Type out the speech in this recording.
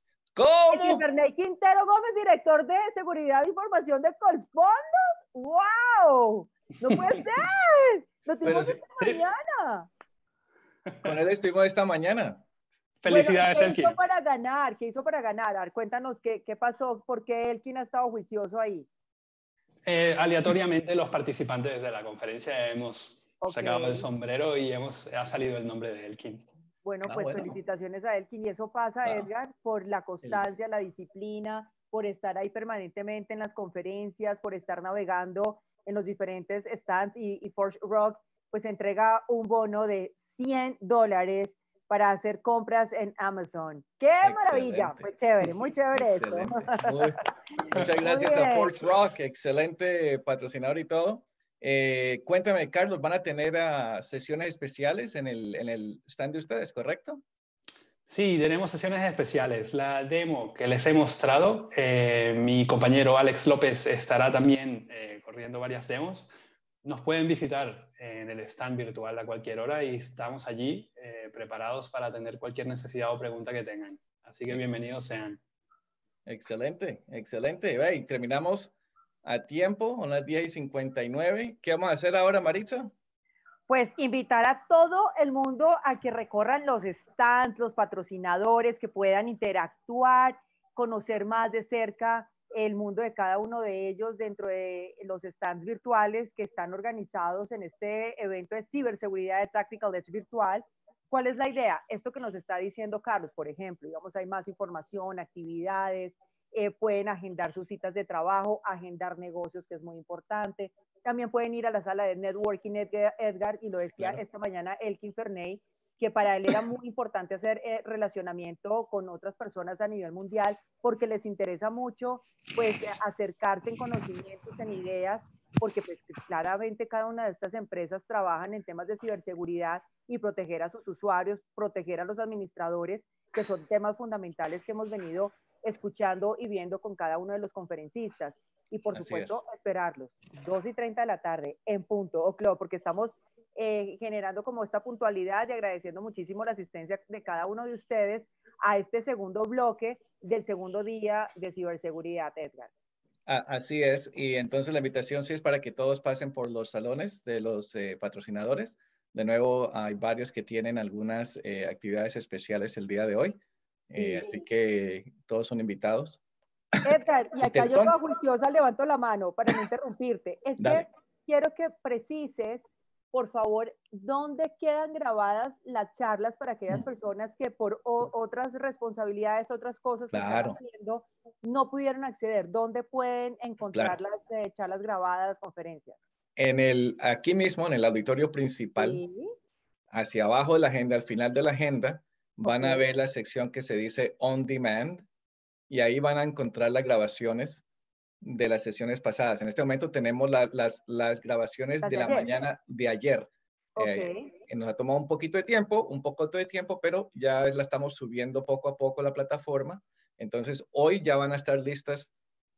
¿cómo? Ferney Quintero Gómez, director de Seguridad e Información de Colfondos. ¡Wow! ¡No puede ser! Lo tuvimos sí, esta sí. mañana. Con él estuvimos esta mañana. Felicidades, Bueno, ¿Qué Elkin. hizo para ganar? ¿Qué hizo para ganar? A ver, cuéntanos qué, qué pasó, por qué Elkin ha estado juicioso ahí. Eh, aleatoriamente los participantes de la conferencia hemos sacado el sombrero y hemos, ha salido el nombre de Elkin. Bueno, Ah, pues bueno. felicitaciones a Elkin. Y eso pasa. Edgar, por la constancia, la disciplina, por estar ahí permanentemente en las conferencias, por estar navegando en los diferentes stands y, y Porsche Rock, pues entrega un bono de 100 dólares para hacer compras en Amazon. ¡Qué maravilla! Excelente. Muy chévere, muy chévere esto. Muy- muchas gracias a. Forge Rock, excelente patrocinador y todo. Eh, cuéntame, Carlos, ¿van a tener ah, sesiones especiales en el, en el stand de ustedes, correcto? Sí, tenemos sesiones especiales. La demo que les he mostrado, eh, mi compañero Alex López estará también eh, corriendo varias demos. Nos pueden visitar en el stand virtual a cualquier hora y estamos allí eh, preparados para atender cualquier necesidad o pregunta que tengan. Así que bienvenidos sean. Excelente, excelente. Ve, y terminamos a tiempo, a las 10 y 59. ¿Qué vamos a hacer ahora, Maritza? Pues invitar a todo el mundo a que recorran los stands, los patrocinadores, que puedan interactuar, conocer más de cerca el mundo de cada uno de ellos dentro de los stands virtuales que están organizados en este evento de ciberseguridad de Tactical Edge Virtual. ¿Cuál es la idea? Esto que nos está diciendo Carlos, por ejemplo, digamos, hay más información, actividades, eh, pueden agendar sus citas de trabajo, agendar negocios, que es muy importante. También pueden ir a la sala de networking, Edgar, y lo decía Claro. esta mañana Elkin Ferney, que para él era muy importante hacer eh, relacionamiento con otras personas a nivel mundial porque les interesa mucho pues eh, acercarse en conocimientos, en ideas, porque pues claramente cada una de estas empresas trabajan en temas de ciberseguridad y proteger a sus usuarios, proteger a los administradores, que son temas fundamentales que hemos venido escuchando y viendo con cada uno de los conferencistas. Y por Así supuesto, esperarlos, 2 y 30 de la tarde, en punto, o porque estamos eh, generando como esta puntualidad y agradeciendo muchísimo la asistencia de cada uno de ustedes a este segundo bloque del segundo día de ciberseguridad, Edgar. Ah, así es, y entonces la invitación sí es para que todos pasen por los salones de los eh, patrocinadores. De nuevo, hay varios que tienen algunas eh, actividades especiales el día de hoy, eh, Sí. así que todos son invitados. Edgar, y acá yo toda juiciosa levanto la mano para no interrumpirte. Es Dale. que quiero que precises, por favor, dónde quedan grabadas las charlas para aquellas Mm. personas que por otras responsabilidades, otras cosas que Claro. están haciendo, no pudieron acceder. ¿Dónde pueden encontrar Claro. las eh, charlas grabadas, conferencias? En el, aquí mismo, en el auditorio principal, Sí. hacia abajo de la agenda, al final de la agenda, van a ver la sección que se dice On Demand y ahí van a encontrar las grabaciones de las sesiones pasadas. En este momento tenemos la- las, las grabaciones de de la ayer. mañana de ayer. Eh, que nos ha tomado un poquito de tiempo, un poco de tiempo, pero ya la estamos subiendo poco a poco la plataforma. Entonces, hoy ya van a estar listas